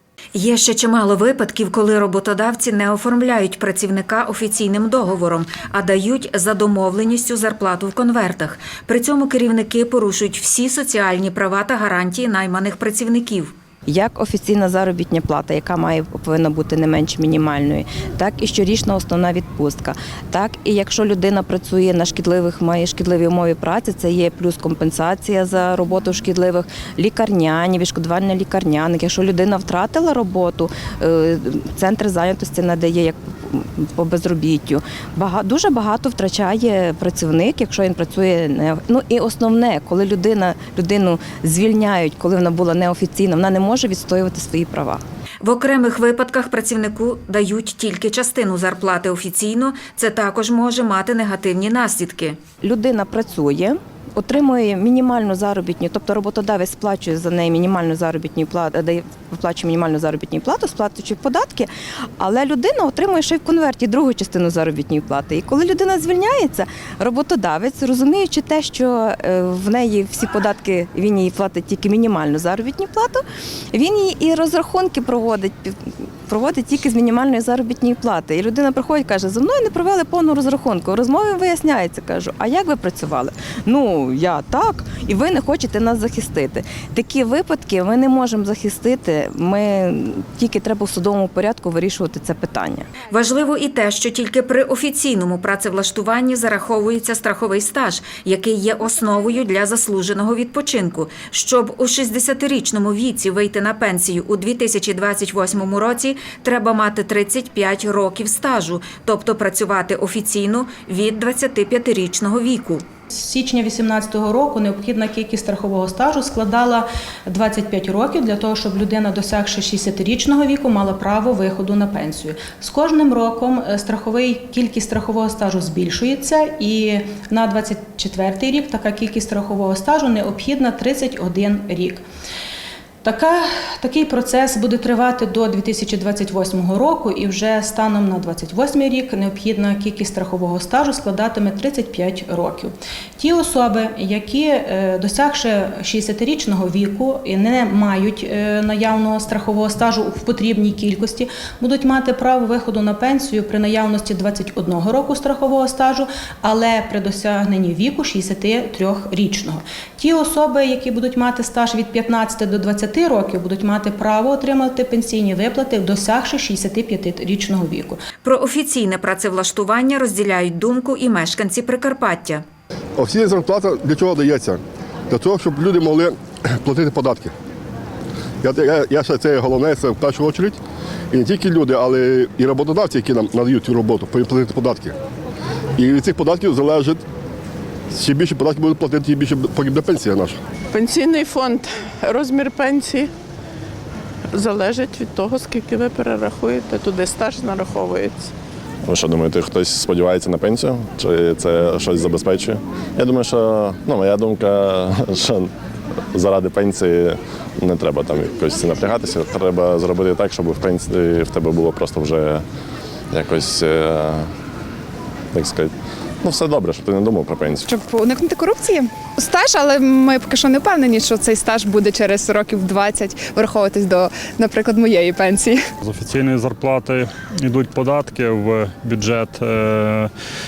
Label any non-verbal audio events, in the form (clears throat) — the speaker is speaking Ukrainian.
Є ще чимало випадків, коли роботодавці не оформляють працівника офіційним договором, а дають за домовленістю зарплату в конвертах. При цьому керівники порушують всі соціальні права та гарантії найманих працівників. Як офіційна заробітня плата, яка має повинна бути не менш мінімальною, так і щорічна основна відпустка. Так і якщо людина працює на шкідливих, має шкідливі умови праці, це є плюс компенсація за роботу в шкідливих лікарняні, відшкодування лікарняних. Якщо людина втратила роботу, е, центр зайнятості надає як по безробіттю. Бага, дуже багато втрачає працівник, якщо він працює не ну і основне, коли людина людину звільняють, коли вона була неофіційна, вона не може відстоювати свої права. В окремих випадках працівнику дають тільки частину зарплати офіційно. Це також може мати негативні наслідки. Людина працює. Отримує мінімальну заробітну, тобто роботодавець сплачує за неї мінімальну заробітну плату, виплачує мінімальну заробітну плату, сплачуючи податки, але людина отримує ще й в конверті другу частину заробітної плати. І коли людина звільняється, роботодавець, розуміючи те, що е, в неї всі податки він їй платить тільки мінімальну заробітну плату, він їй і розрахунки проводить проводить тільки з мінімальної заробітної плати. І людина приходить, каже, за мною не провели повну розрахунку. У розмові виясняється, кажу, а як ви працювали? Ну, я так, і ви не хочете нас захистити. Такі випадки ми не можемо захистити. Ми тільки треба в судовому порядку вирішувати це питання. Важливо і те, що тільки при офіційному працевлаштуванні зараховується страховий стаж, який є основою для заслуженого відпочинку. Щоб у 60-річному віці вийти на пенсію у 2028 році, треба мати 35 років стажу, тобто працювати офіційно від 25-річного віку. З січня 2018 року необхідна кількість страхового стажу складала 25 років для того, щоб людина, досягши 60-річного віку, мала право виходу на пенсію. З кожним роком е, страховий кількість страхового стажу збільшується, і на 24 рік така кількість страхового стажу необхідна 31 рік. Така, такий процес буде тривати до 2028 року, і вже станом на 2028 рік необхідна кількість страхового стажу складатиме 35 років. Ті особи, які, е, досягши 60-річного віку і не мають е, наявного страхового стажу в потрібній кількості, будуть мати право виходу на пенсію при наявності 21 року страхового стажу, але при досягненні віку 63-річного. Ті особи, які будуть мати стаж від 15 до 20 років, будуть мати право отримати пенсійні виплати, досягши 65-річного віку. Про офіційне працевлаштування розділяють думку і мешканці Прикарпаття. Офіційна зарплата для чого дається? Для того, щоб люди могли (clears throat) платити податки. Я, я, я ще це головне, це в першу чергу. І не тільки люди, але і роботодавці, які нам надають цю роботу, платити податки. І від цих податків залежить, ще більше податків будуть платити, тим більше буде пенсія наша. Пенсійний фонд, розмір пенсії залежить від того, скільки ви перерахуєте, туди стаж нараховується. Ви що думаєте, хтось сподівається на пенсію? Чи це щось забезпечує? Я думаю, що ну, моя думка, (laughs) що заради пенсії не треба там якось напрягатися. Треба зробити так, щоб в пенсії в тебе було просто вже якось, е, як сказати, ну все добре, щоб ти не думав про пенсію. щоб уникнути корупції. Стаж, але ми поки що не впевнені, що цей стаж буде через років 20 враховуватись до, наприклад, моєї пенсії. З офіційної зарплати йдуть податки в бюджет, е,